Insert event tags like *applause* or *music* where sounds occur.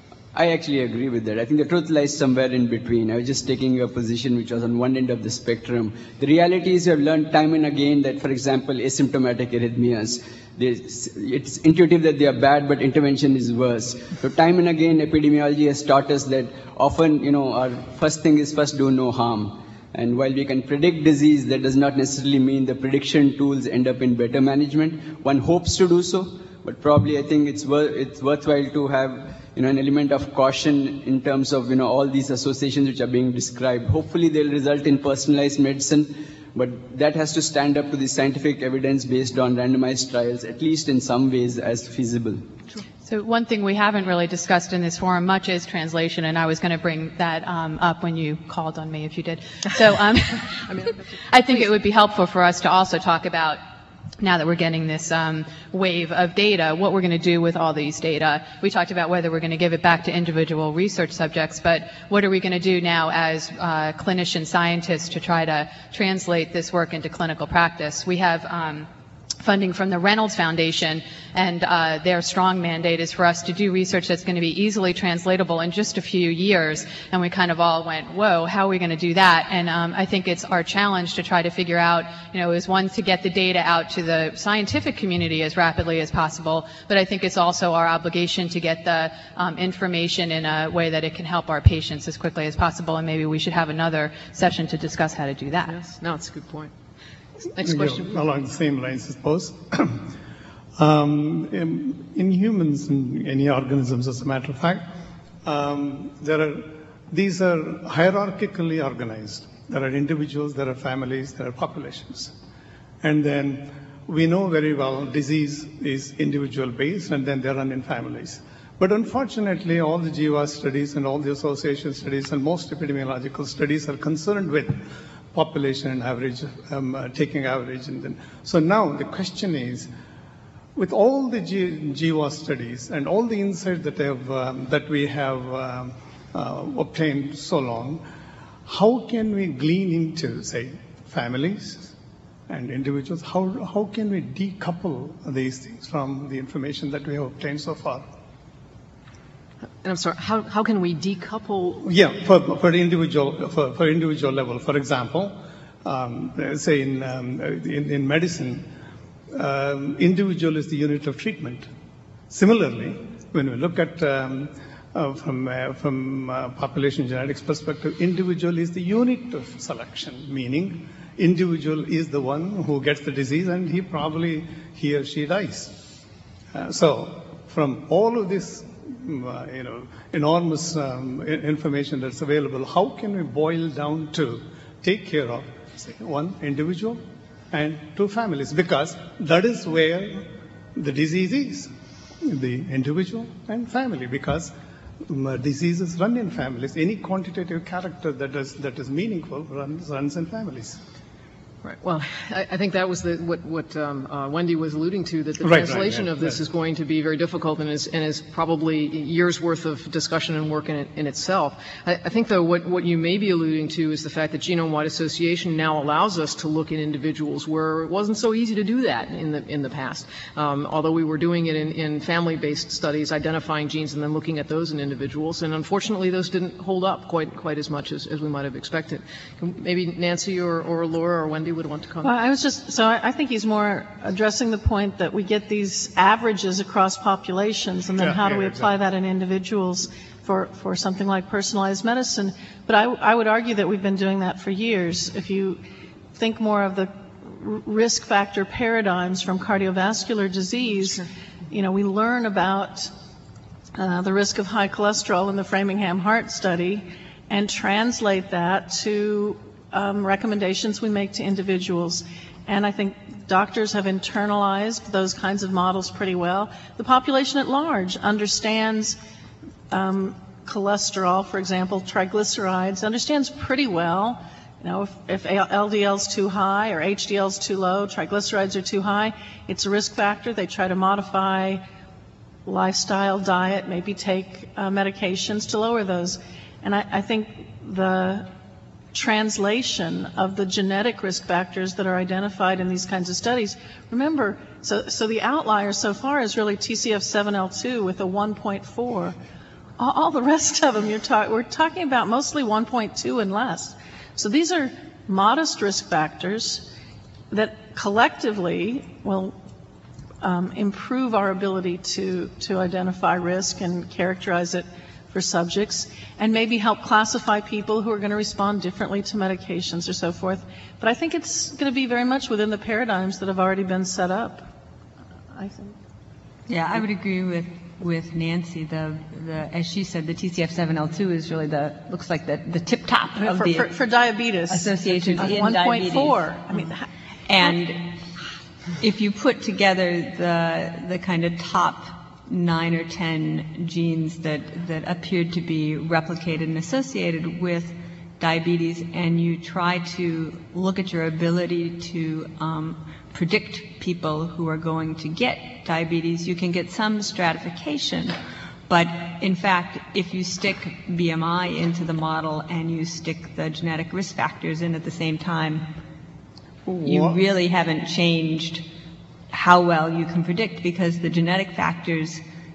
I actually agree with that. I think the truth lies somewhere in between. I was just taking a position which was on one end of the spectrum. The reality is, you have learned time and again that, for example, asymptomatic arrhythmias, it's intuitive that they are bad, but intervention is worse. So time and again, epidemiology has taught us that often, you know, our first thing is first do no harm. And while we can predict disease, that does not necessarily mean the prediction tools end up in better management. One hopes to do so, but probably I think it's, wor- it's worthwhile to have you know, an element of caution in terms of you know, all these associations which are being described. Hopefully they'll result in personalized medicine, but that has to stand up to the scientific evidence based on randomized trials, at least in some ways as feasible. So one thing we haven't really discussed in this forum much is translation, and I was going to bring that um, up when you called on me, if you did. So um, *laughs* I think it would be helpful for us to also talk about now that we're getting this um, wave of data, what we're going to do with all these data. We talked about whether we're going to give it back to individual research subjects, but what are we going to do now as uh, clinician scientists to try to translate this work into clinical practice? We have um, funding from the Reynolds Foundation, and uh, their strong mandate is for us to do research that's going to be easily translatable in just a few years. And we kind of all went, whoa, how are we going to do that? And um, I think it's our challenge to try to figure out, you know, is one to get the data out to the scientific community as rapidly as possible, but I think it's also our obligation to get the um, information in a way that it can help our patients as quickly as possible, and maybe we should have another session to discuss how to do that. Yes, no, it's a good point. Next question. Along the same lines, I suppose. *coughs* um, in, in, humans and any organisms, as a matter of fact, um, there are these are hierarchically organized. There are individuals, there are families, there are populations, and then we know very well disease is individual based, and then they run in families. But unfortunately, all the GWAS studies and all the association studies and most epidemiological studies are concerned with population and average, um, uh, taking average. And then, so now the question is, with all the G- GWAS studies and all the insights that, have, um, that we have um, uh, obtained so long, how can we glean into, say, families and individuals? How, how can we decouple these things from the information that we have obtained so far? And I'm sorry, how, how can we decouple? Yeah, for, for individual, for, for individual level. For example, um, say in, um, in, in, medicine, um, individual is the unit of treatment. Similarly, when we look at um, uh, from uh, from uh, population genetics perspective, individual is the unit of selection, meaning individual is the one who gets the disease and he probably he or she dies. Uh, so, from all of this you know, enormous um, information that's available, how can we boil down to take care of say, one individual and two families? Because that is where the disease is, the individual and family, because um, diseases run in families. Any quantitative character that is, that is meaningful runs, runs in families. Right. Well, I, I think that was the, what, what um, uh, Wendy was alluding to, that the right, translation right, of this is going to be very difficult and is, and is probably years worth of discussion and work in, it, in itself. I, I, think, though, what, what you may be alluding to is the fact that genome-wide association now allows us to look at individuals where it wasn't so easy to do that in the, in the past. Um, although we were doing it in, in family-based studies, identifying genes and then looking at those in individuals, and unfortunately those didn't hold up quite, quite as much as, as we might have expected. Maybe Nancy or, or Laura or Wendy would want to comment? Well, I was just, so I, I think he's more addressing the point that we get these averages across populations, and then Yeah, how do yeah, we apply that in individuals for, for something like personalized medicine? But I, I would argue that we've been doing that for years. If you think more of the risk factor paradigms from cardiovascular disease, you know, we learn about uh, the risk of high cholesterol in the Framingham Heart Study and translate that to um, recommendations we make to individuals. and I think doctors have internalized those kinds of models pretty well. The population at large understands um, cholesterol, for example, triglycerides, understands pretty well. You know, if, if LDL is too high or HDL is too low, triglycerides are too high, it's a risk factor. They try to modify lifestyle, diet, maybe take uh, medications to lower those. And I, I think the translation of the genetic risk factors that are identified in these kinds of studies. Remember, so, so the outlier so far is really TCF7L2 with a 1.4. All, all the rest of them, you're talk, we're talking about mostly 1.2 and less. So these are modest risk factors that collectively will um, improve our ability to, to identify risk and characterize it for subjects, and maybe help classify people who are going to respond differently to medications or so forth. But I think it's going to be very much within the paradigms that have already been set up. I think. Yeah, I would agree with with Nancy. The the as she said, the TCF7L2 is really the looks like the the tip top of for, the for, for diabetes association in 1.4. I mean, and if you put together the the kind of top nine or ten genes that that appeared to be replicated and associated with diabetes, and you try to look at your ability to um, predict people who are going to get diabetes, you can get some stratification. But in fact, if you stick BMI into the model and you stick the genetic risk factors in at the same time, you really haven't changed how well you can predict because the genetic factors